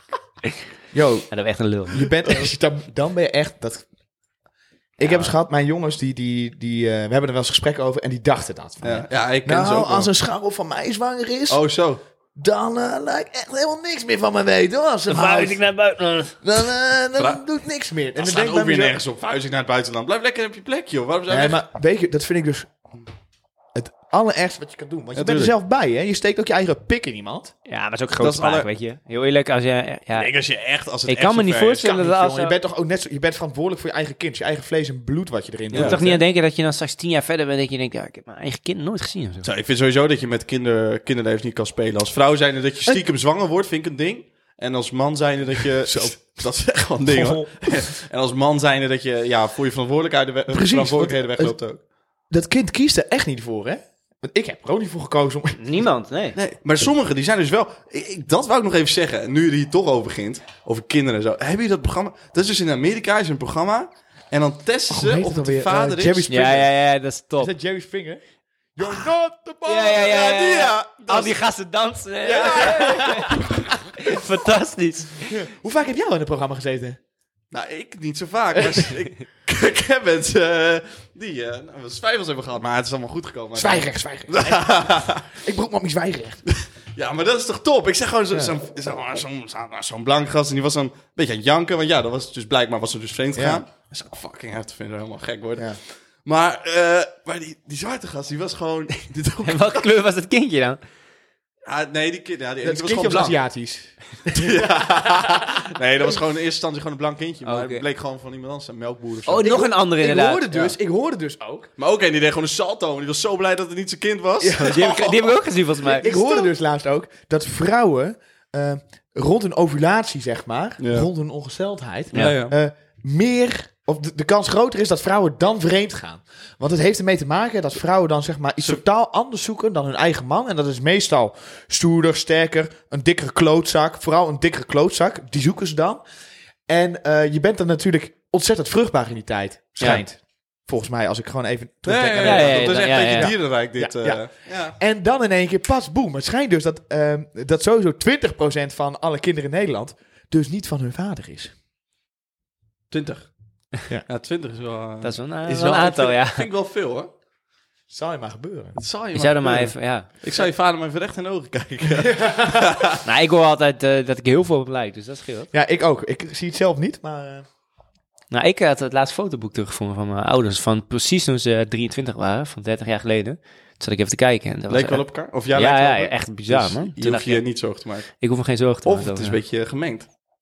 yo, Ja, dat is echt een lul. je bent echt, dan, dan ben je echt, dat... Ik heb eens gehad, mijn jongens, die, die, die, eh, we hebben er wel eens gesprek over en die dachten dat. Van, Ja, ja ik ken ze Nou, ook wel. als een scharrel van mij zwanger is, Oh, zo. dan eh, lijkt echt helemaal niks meer van me weten. Hoor. Als ze houdt, naar buiten. dan eh, dan Vra- doet niks meer. En Dat dan staat denk ik bij ook weer mezelf, nergens op. Verhuizing naar het buitenland. Blijf lekker op je plek, joh. Waarom zou Nee, je... maar weet je, dat vind ik dus het allerergste wat je kan doen. Want je Ja, bent er tuurlijk. zelf bij, hè? Je steekt ook je eigen pik in iemand. Ja, maar dat is ook Dat groot is spaak, alle- weet je. Heel eerlijk, als je... Ja, Ik denk als je echt... Als het ik echt kan me niet zover is. voorstellen Kan dat niet, als... jongen. je bent toch ook net zo, je bent verantwoordelijk voor je eigen kind, je eigen vlees en bloed wat je erin Ja. Je moet doet. toch niet aan denken dat je dan straks tien jaar verder bent... dat je denkt, ja, ik heb mijn eigen kind nooit gezien of zo. Zo, ik vind sowieso dat je met kinder, kinderlevens niet kan spelen. Als vrouw zijnde dat je stiekem zwanger wordt, vind ik een ding. En als man zijnde dat je... Zo. Dat is echt wel een ding, hoor. En als man zijnde dat je ja, voor je verantwoordelijkheid de we- verantwoordelijkheden want- wegloopt ook. Dat kind kiest er echt niet voor, hè? Want ik heb er ook niet voor gekozen om... Niemand, nee. Nee, maar sommigen die zijn dus wel... ik- ik- dat wou ik nog even zeggen, nu je er hier toch over begint. Over kinderen en zo. Hebben jullie dat programma? Dat is dus in Amerika, is een programma. En dan testen hoe ze heet of het de alweer? vader Eh, is... Jerry Springer. Ja, ja, ja, dat is top. dat Jerry Springer? You're not the boy! Ja, ja, ja, ja, die, ja. Al die gasten dansen. hè. Fantastisch. Hoe vaak heb jij al in het programma gezeten? Nou, ik niet zo vaak. Maar ik, ik heb mensen eh, die eh nou, wat twijfels hebben gehad. Maar het is allemaal goed gekomen. Zwijgrecht, zwijgrecht. ik broek me op mijn zwijgrecht. Ja, maar dat is toch top? Ik zeg gewoon zo- zo'n zo, zo, zo, zo'n blank gast. En die was dan een beetje aan het janken. Want ja, dat was dus blijkbaar was ze dus vreemd Ja. gegaan. Dat zou ik fucking heftig vinden. Helemaal gek worden. Ja. Maar, eh, maar die, die zwarte gast, die was gewoon... Die droeg- En welke kleur was dat kindje dan? Ah, nee, die, kind- ja, die, Dat die was kindje gewoon was blank. Aziatisch. Nee, dat was gewoon in eerste instantie gewoon een blank kindje. Oh, Maar Oké. het bleek gewoon van iemand anders. Een melkboer of zo. Oh, nog een andere Ik inderdaad. hoorde dus, ik hoorde dus ook Maar ook en die deed gewoon een salto. En die was zo blij dat het niet zijn kind was. Die heb, ik, die heb ik ook gezien volgens mij. Ik hoorde dus laatst ook dat vrouwen eh, rond een ovulatie, zeg maar, Ja. rond een ongesteldheid, Ja. eh, meer of de, de kans groter is dat vrouwen dan vreemd gaan. Want het heeft ermee te maken dat vrouwen dan zeg maar iets totaal anders zoeken dan hun eigen man. En dat is meestal stoerder, sterker, een dikkere klootzak. Vooral een dikkere klootzak, die zoeken ze dan. En eh, je bent dan natuurlijk ontzettend vruchtbaar in die tijd, schijnt. Volgens mij, als ik gewoon even terugkijk naar Nee, de- ja, ja, dat is echt ja, een ja, ja. beetje dierenrijk dit. Ja, eh, ja. ja. En dan in één keer pas, boem. Het schijnt dus dat, ehm, dat sowieso 20% van alle kinderen in Nederland dus niet van hun vader is. 20. Ja. Ja. 20 is wel... eh, Dat is wel een, is wel een aantal, vind, ja. Vind ik wel veel, hoor. Zal je maar gebeuren. Dat zal je Je zou er maar gebeuren. even, ja. Ik zou je vader maar even recht in de ogen kijken. Nou, ik hoor altijd eh, dat ik heel veel op lijk, dus dat scheelt. Ja, ik ook. Ik zie het zelf niet, maar... eh, Nou, ik had het laatste fotoboek teruggevonden van mijn ouders. Van precies toen ze 23 waren, van 30 jaar geleden. Toen zat ik even te kijken. En dat was Leek wel echt- op elkaar? Of Ja, jij ja, lijkt wel op elkaar? echt bizar, Dus man. Je Toen hoeft dacht je ik, niet zorg te maken. ik hoef me geen zorgen te Of maken het is een over- beetje gemengd.